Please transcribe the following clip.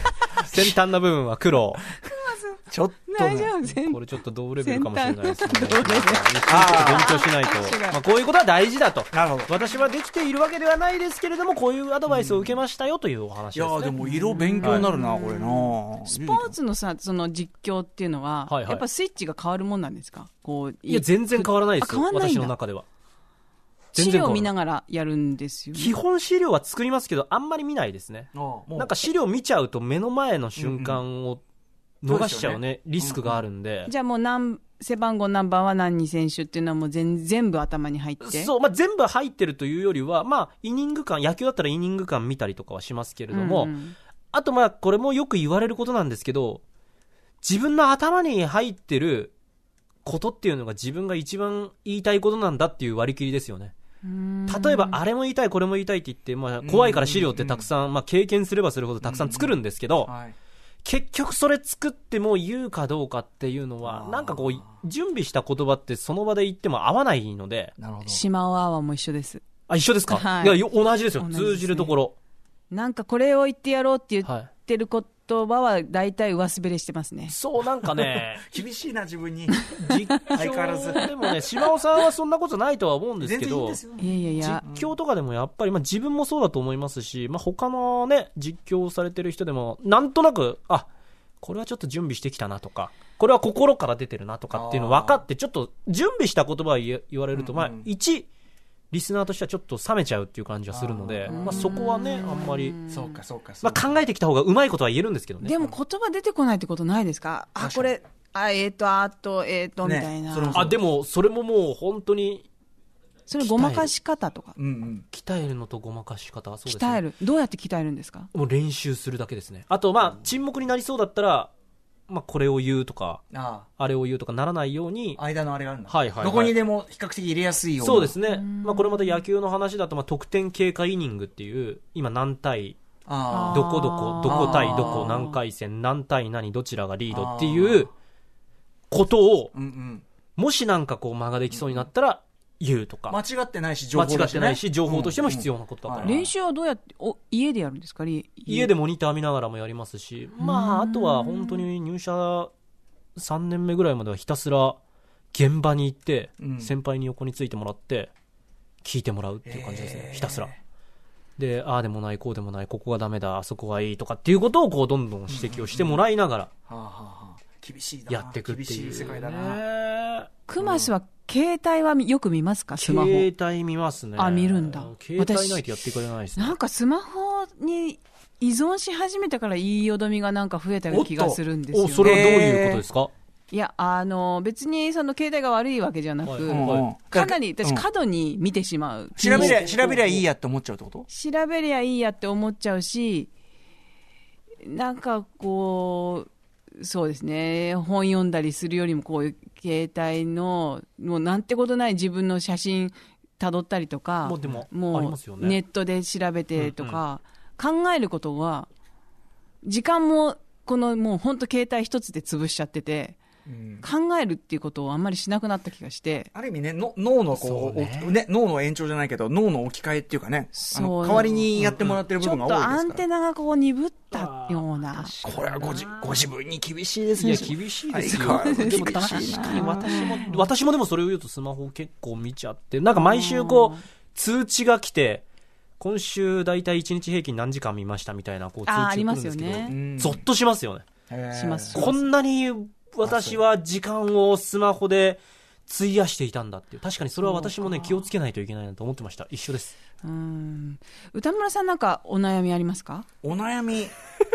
先端の部分は黒。ちょっと 大丈夫全これちょっと同レベルかもしれないですね。先端同レベルああ、ちょっと勉強しない拍手と。がまあ、こういうことは大事だと。なるほど私はできているわけではないですけれども、こういうアドバイスを受けましたよというお話いでやす、ね。ーでも色勉強になるな、これなスポーツのさ、その実況っていうのは、はいはいやっぱスイッチが変わるもんなんですかこう、いや、全然変わらないですよ。あ変わんない私んだの中では。資料を見なががらやるんですよね、基本資料は作りますけど、あんまり見ないですね。もうなんか資料見ちゃうと目の前の瞬間を逃しちゃそううですよね、リスクがあるんで。じゃあもう何、背番号何番は何に選手っていうのはもう全全部頭に入って。そう、まあ、全部入ってるというよりは、まあ、イニング間、野球だったらイニング間見たりとかはしますけれども、んんあとまあ、これもよく言われることなんですけど、自分の頭に入ってることっていうのが自分が一番言いたいことなんだっていう割り切りですよね。例えば、あれも言いたい、これも言いたいって言って、まあ、怖いから資料ってたくさん、まあ、経験すればするほどたくさん作るんですけど、はい結局それ作っても言うかどうかっていうのは、なんかこう、準備した言葉ってその場で言っても合わないので、なるほどシマオアワも一緒です。あ、一緒ですか、、はいいやよ、同じですよ。同じですね通じるところ。なんかこれを言ってやろうって言はってる言葉は大体上滑りしてますねい。。そう、なんか ね、厳しいな自分に実況相変わらずでもね、島尾さんはそんなことないとは思うんです全け然いいんど、ですよいやいやいや、実況とかでもやっぱり、まあ、自分もそうだと思いますし、まあ、他のね、実況をされてる人でも、なんとなく、あ、これはちょっと準備してきたなとか、これは心から出てるなとかっていうの分かって、ちょっと準備した言葉を言え言われると、まあ、一、リスナーとしてはちょっと冷めちゃうっていう感じがするので、まあ、そこはね、あんまり、そうかそうかそまうあ、か、考えてきた方がうまいことは言えるんですけどね。でも言葉出てこないってことないですかあ、これ、あ、えっ、と、あと、えっ、と、ねみたいな。それもあでもそれももう本当にそれごまかし方とか。うんうん鍛えるのとごまかし方そうです、ね、鍛える。どうやって鍛えるんですかもう練習するだけですねあとまあ沈黙になりそうだったら、まあ、これを言うとかああれを言うとかならないようにあ間のあれがあるんだ、はいはいはいどこにでも比較的入れやすいようなそうですね、まあ、これまた野球の話だと、まあ、得点経過イニングっていう今何対あどこどこどこ対どこあー何回戦何対何どちらがリードっていうことをあうんうんもしなんかこう間ができそうになったら言うとか間違ってないし情間報違だっしてねないし情報としても必要、要なことだから、うんうん練習はどうやって、お、家でやるんですかり家でモニター見ながらもやりますし、まあ、あとは本当に入社3年目ぐらいまではひたすら現場に行って、うん先輩に横についてもらって、聞いてもらうっていう感じですね、ひたすら。で、ああでもない、こうでもない、ここがダメだ、あそこはいいとかっていうことをこうどんどん指摘をしてもらいながらはあはあはあ厳しいなやっていくっていう。厳しい世界だな、な。クマスは携帯はよく見ますかスマホ。携帯見ますね。あ見るんだ携帯ないとやっていかれないですね。なんかスマホに依存し始めてからいいよどみがなんか増えたような気がするんですよ、お、ね。それはどういうことですかいや、あの、別にその携帯が悪いわけじゃなく、はうんうんかなり私うん過度に見てしまう。調べりゃ調べりゃいいやって思っちゃうってこと調べりゃいいやって思っちゃうし、なんかこう、そうですね、本読んだりするよりも、こういう携帯の、もうなんてことない自分の写真たどったりとか、もうでももあうりますよねネットで調べてとか、考えることは、時間も、このもう本当携帯一つで潰しちゃってて、考えるっていうことをあんまりしなくなった気がして、ある意味ね、の脳のこうおね、脳の延長じゃないけど、脳の置き換えっていうかね、あそのう代わりにやってもらってる部ちょ分っがとア多いンでテすかナがこう鈍ったような。ら。これはごじご自分に厳しいですいね。や、厳しいです相よ。変わらずでも確かに私も、私もでもそれを言うとスマホ結構見ちゃって、なんか毎週こう、通知が来て、今週大体1日平均何時間見ましたみたいな、こう通知あーがあ来りるんまですすよけど、ね。うんゾッとしますよね。へーしますこんなに私は時間をスマホで費やしていたんだっていう。確かにそれは私もね、気をつけないといけないなと思ってました。一緒です。うん歌村さんなんかお悩みありますかお悩み。